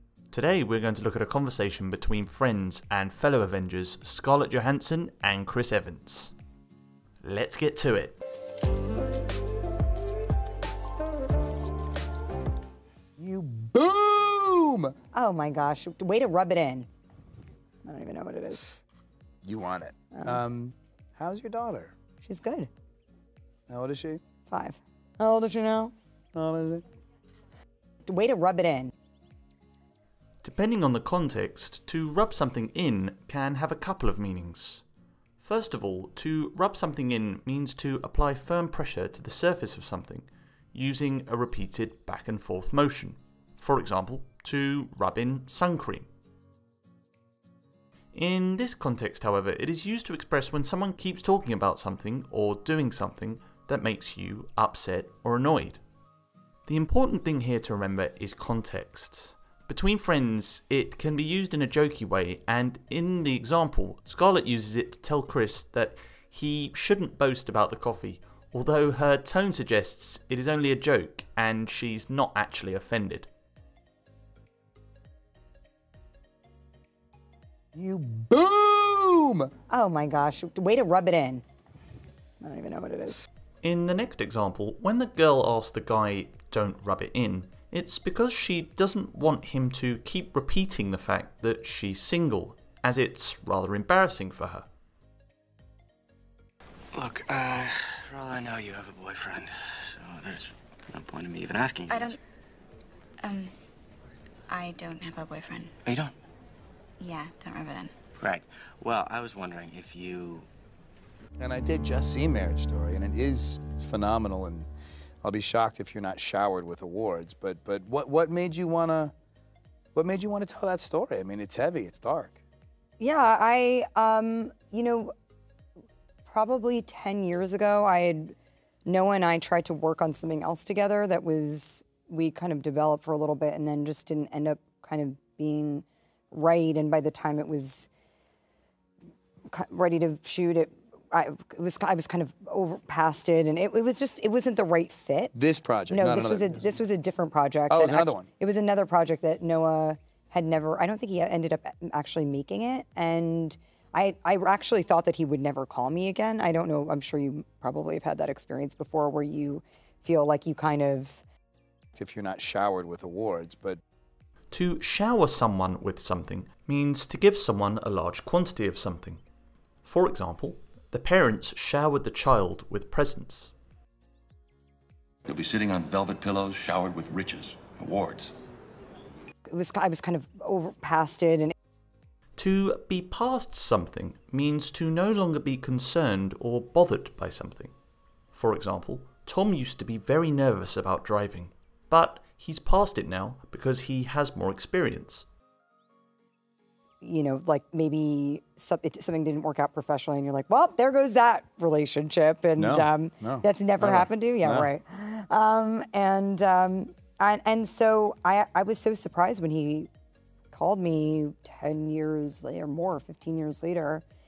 Today we're going to look at a conversation between friends and fellow Avengers Scarlett Johansson and Chris Evans. Let's get to it. You boom! Oh my gosh, way to rub it in. I don't even know what it is. You want it. Um, how's your daughter? She's good. How old is she? Five. How old is she now? How old is she? Way to rub it in. Depending on the context, to rub something in can have a couple of meanings. First of all, to rub something in means to apply firm pressure to the surface of something using a repeated back and forth motion. For example, to rub in sun cream. In this context, however, it is used to express when someone keeps talking about something or doing something that makes you upset or annoyed. The important thing here to remember is context. Between friends, it can be used in a jokey way, and in the example, Scarlett uses it to tell Chris that he shouldn't boast about the coffee, although her tone suggests it is only a joke and she's not actually offended. You boom! Oh my gosh, way to rub it in. I don't even know what it is. In the next example, when the girl asks the guy, don't rub it in, it's because she doesn't want him to keep repeating the fact that she's single, as it's rather embarrassing for her. Look, uh, for all I know, you have a boyfriend, so there's no point in me even asking you. I don't. Um, I don't have a boyfriend. Oh, you don't? Yeah, don't rub it in. Right. Well, I was wondering if you. And I did just see Marriage Story, and it is phenomenal. And I'll be shocked if you're not showered with awards. But but what what made you wanna what made you want to tell that story? I mean, it's heavy, it's dark. Yeah, I, um, you know, probably 10 years ago, I had, Noah and I tried to work on something else together that was, we kind of developed for a little bit and then just didn't end up kind of being right. And by the time it was ready to shoot it, I it was I was kind of over past it, and it, it was just it wasn't the right fit. This project, No, this was a this was a different project. Oh, it was another act- one. It was another project that Noah had never. I don't think he ended up actually making it, and I I actually thought that he would never call me again. I don't know. I'm sure you probably have had that experience before, where you feel like you kind of if you're not showered with awards, but To shower someone with something means to give someone a large quantity of something. For example, the parents showered the child with presents. You'll be sitting on velvet pillows showered with riches, awards. it was I was kind of over past it, and To be past something means to no longer be concerned or bothered by something. For example, Tom used to be very nervous about driving, but he's past it now because he has more experience. you know, like maybe some- it- something didn't work out professionally, and you're like, well, there goes that relationship, and No, um, no, that's never never. happened to you, yeah, No. right. Um, and, um, and and so I I was so surprised when he called me ten years later, more, fifteen years later,